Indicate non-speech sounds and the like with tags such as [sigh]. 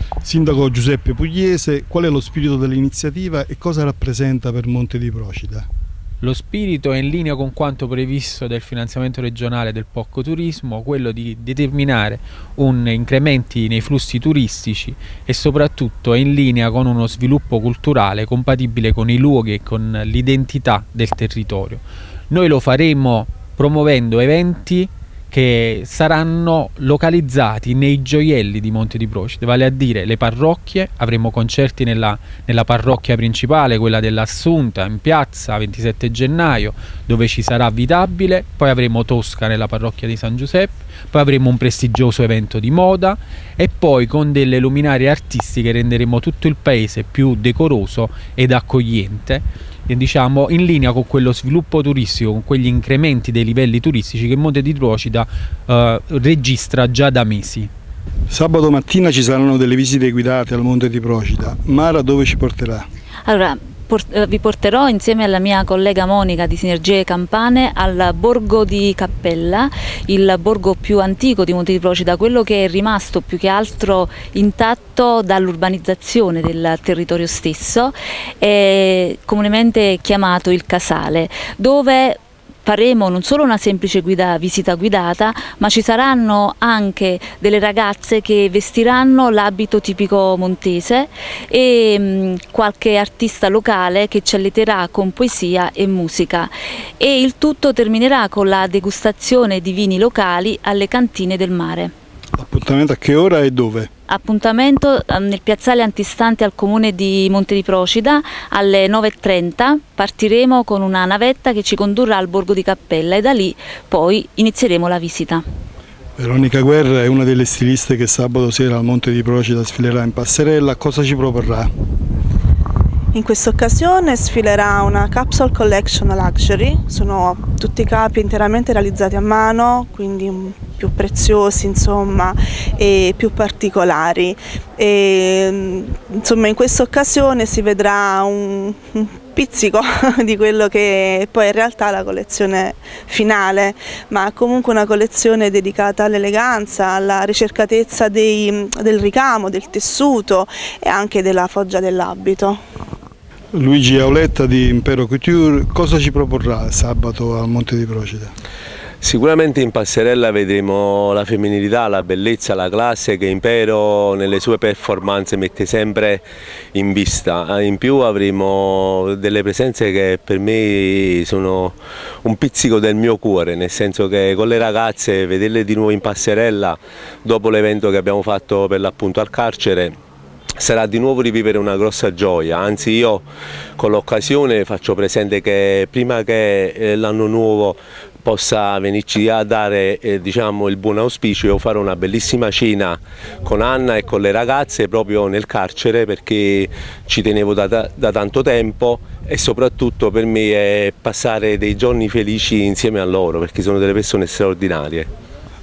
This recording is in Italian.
Sindaco Giuseppe Pugliese, qual è lo spirito dell'iniziativa e cosa rappresenta per Monte di Procida? Lo spirito è in linea con quanto previsto del finanziamento regionale del Pocco Turismo, quello di determinare un incrementi nei flussi turistici e soprattutto è in linea con uno sviluppo culturale compatibile con i luoghi e con l'identità del territorio. Noi lo faremo promuovendo eventi che saranno localizzati nei gioielli di Monte di Procida, vale a dire le parrocchie, avremo concerti nella, nella parrocchia principale, quella dell'Assunta, in piazza 27 gennaio, dove ci sarà Vitabile, poi avremo Tosca nella parrocchia di San Giuseppe, poi avremo un prestigioso evento di moda e poi con delle luminarie artistiche renderemo tutto il paese più decoroso ed accogliente diciamo, in linea con quello sviluppo turistico, con quegli incrementi dei livelli turistici che Monte di Procida eh, registra già da mesi. Sabato mattina ci saranno delle visite guidate al Monte di Procida. Mara dove ci porterà? Allora, vi porterò insieme alla mia collega Monica di Sinergie Campane al borgo di Cappella, il borgo più antico di Monte di Procida, quello che è rimasto più che altro intatto dall'urbanizzazione del territorio stesso, comunemente chiamato il Casale, dove faremo non solo una semplice guida, visita guidata, ma ci saranno anche delle ragazze che vestiranno l'abito tipico montese e mm, qualche artista locale che ci allieterà con poesia e musica. E il tutto terminerà con la degustazione di vini locali alle cantine del mare. Appuntamento a che ora e dove? Appuntamento ehm, nel piazzale antistante al comune di Monte di Procida alle 9.30 partiremo con una navetta che ci condurrà al borgo di Cappella e da lì poi inizieremo la visita. Veronica Guerra è una delle stiliste che sabato sera al Monte di Procida sfilerà in passerella, cosa ci proporrà? In questa occasione sfilerà una Capsule Collection Luxury, sono tutti capi interamente realizzati a mano, quindi più preziosi insomma, e più particolari. E, insomma, in questa occasione si vedrà un, un pizzico [laughs] di quello che poi in realtà è la collezione finale, ma comunque una collezione dedicata all'eleganza, alla ricercatezza dei, del ricamo, del tessuto e anche della foggia dell'abito. Luigi Auletta di Impero Couture, cosa ci proporrà sabato al Monte di Procida? Sicuramente in passerella vedremo la femminilità, la bellezza, la classe che Impero nelle sue performance mette sempre in vista. In più avremo delle presenze che per me sono un pizzico del mio cuore, nel senso che con le ragazze vederle di nuovo in passerella dopo l'evento che abbiamo fatto per l'appunto al carcere sarà di nuovo rivivere una grossa gioia, anzi io con l'occasione faccio presente che prima che eh, l'anno nuovo possa venirci a dare eh, diciamo, il buon auspicio io farò una bellissima cena con Anna e con le ragazze proprio nel carcere perché ci tenevo da, da tanto tempo e soprattutto per me è passare dei giorni felici insieme a loro perché sono delle persone straordinarie.